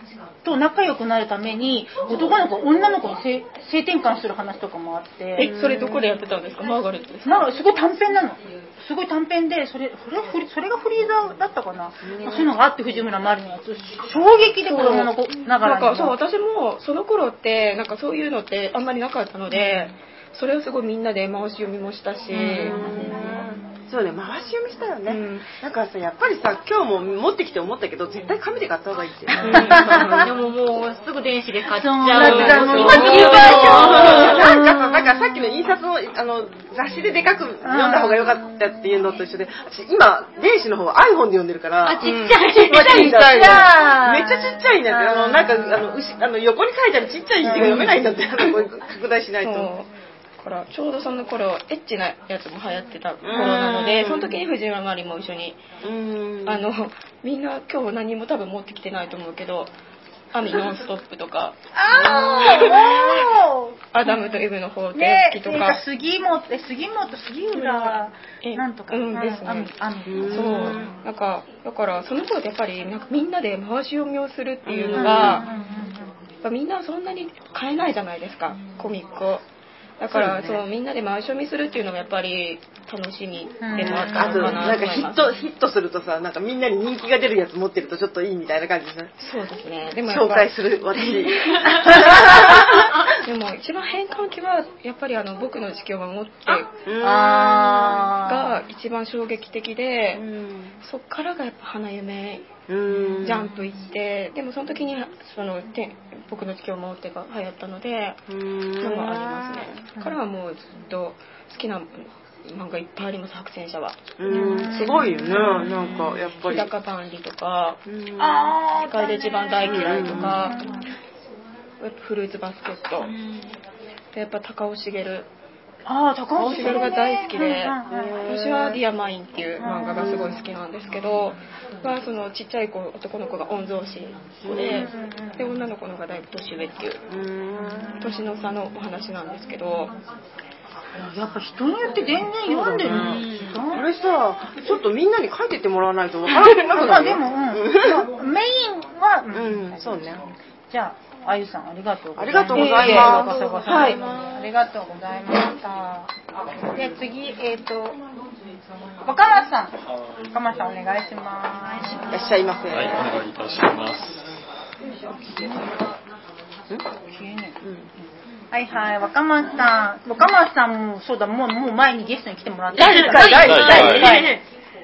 と仲良くなるために、男の子、女の子に性性転換する話とかもあって、え、それどこでやってたんですかマーガレットです。なんかすごい短編なの。すごい短編で、それ、それフリそれがフリーザーだったかな。そういうのがあって、藤村まりのやつ。衝撃で子供の子ながらなんに。かそう私もその頃ってなんかそういうのってあんまりなかったのでそれをすごいみんなで回し読みもしたし、そうね回し読みしたよね、うんなんかさやっぱりさ今日も持ってきて思ったけど絶対紙で買った方がいいっていうでももうすぐ電子で買っちそゃうう。なんだ今今言うバージョンなんかさ、だからさっきの印刷のあの雑誌ででかく読んだ方が良かったっていうのと一緒で、私今、電子の方は iPhone で読んでるから、ちっちゃいちっまあちっちゃいちっちゃいめっちゃちっちゃいんだって、あの、なんか、あの、うしあの横に書いてあるちっちゃい字が読めないんだって、あのこう拡大しないそうと。だからちょうどその頃エッチなやつも流行ってた頃なのうでんその時に藤山まりも一緒に、うーんあのみんな今日何も多分持ってきてないと思うけど「アミノンストップ」とかあーもう「アダムとイブの方 程ねえ、式」となんかか、杉本、え、杉本、杉浦、えなんとか、うんですねあみ、あみ。そうなんかだからその頃ってやっぱりなんかみんなで回し読みをするっていうのうんうがんやっぱみんなそんなに買えないじゃないですかコミックをだからそう、みんなで回し読みするっていうのがやっぱり楽しみでもあっあたと、のかななんとか思ヒいまッすト、ヒットするとさ、なんかみんなに人気が出るやつ持ってるとちょっといいみたいな感じで、ね、そうですねでもやっ紹ぱ介する私。でも一番変換期はやっぱりあの僕の地球を守ってうんがあ一番衝撃的うで、んそっからがやっぱ花夢うんジャンプ行って、でもその時にそのて僕の地球を守ってが流行ったのでうんのもありますねからはもうずっと好きな漫画いっぱいあります白戦車はうんすごいよね、なんかやっぱ日り。高万里とかうんー。あ世界で一番大嫌いとかーフルーツバスケットでやっぱ高尾茂あー、高高橋尾茂が大好きでうんうんうん私は「ディアマインっていう漫画がすごい好きなんですけどまあそのちっちゃい子男の子が御曹司子でで女の子の方がだいぶ年上っていううん年の差のお話なんですけどやっぱ人によって全然読んでるの違こ う。れさ、ちょっとみんなに書いてってもらわないとわからなくなあ、るでよも、うんまあメインは、うん、そうね。じゃあ、あゆさん、ありがとうございます。ありがとうございえますえこちらこそはいありがとうございました。で、次、えっ、と、若松さん。若松さん、お願いします。いらっしゃいませ。はい、お願いいたします。消えねえはいはい、若松さん。若松さんも、そうだ、もう、もう前にゲストに来てもらってる第1回、第1第一回回。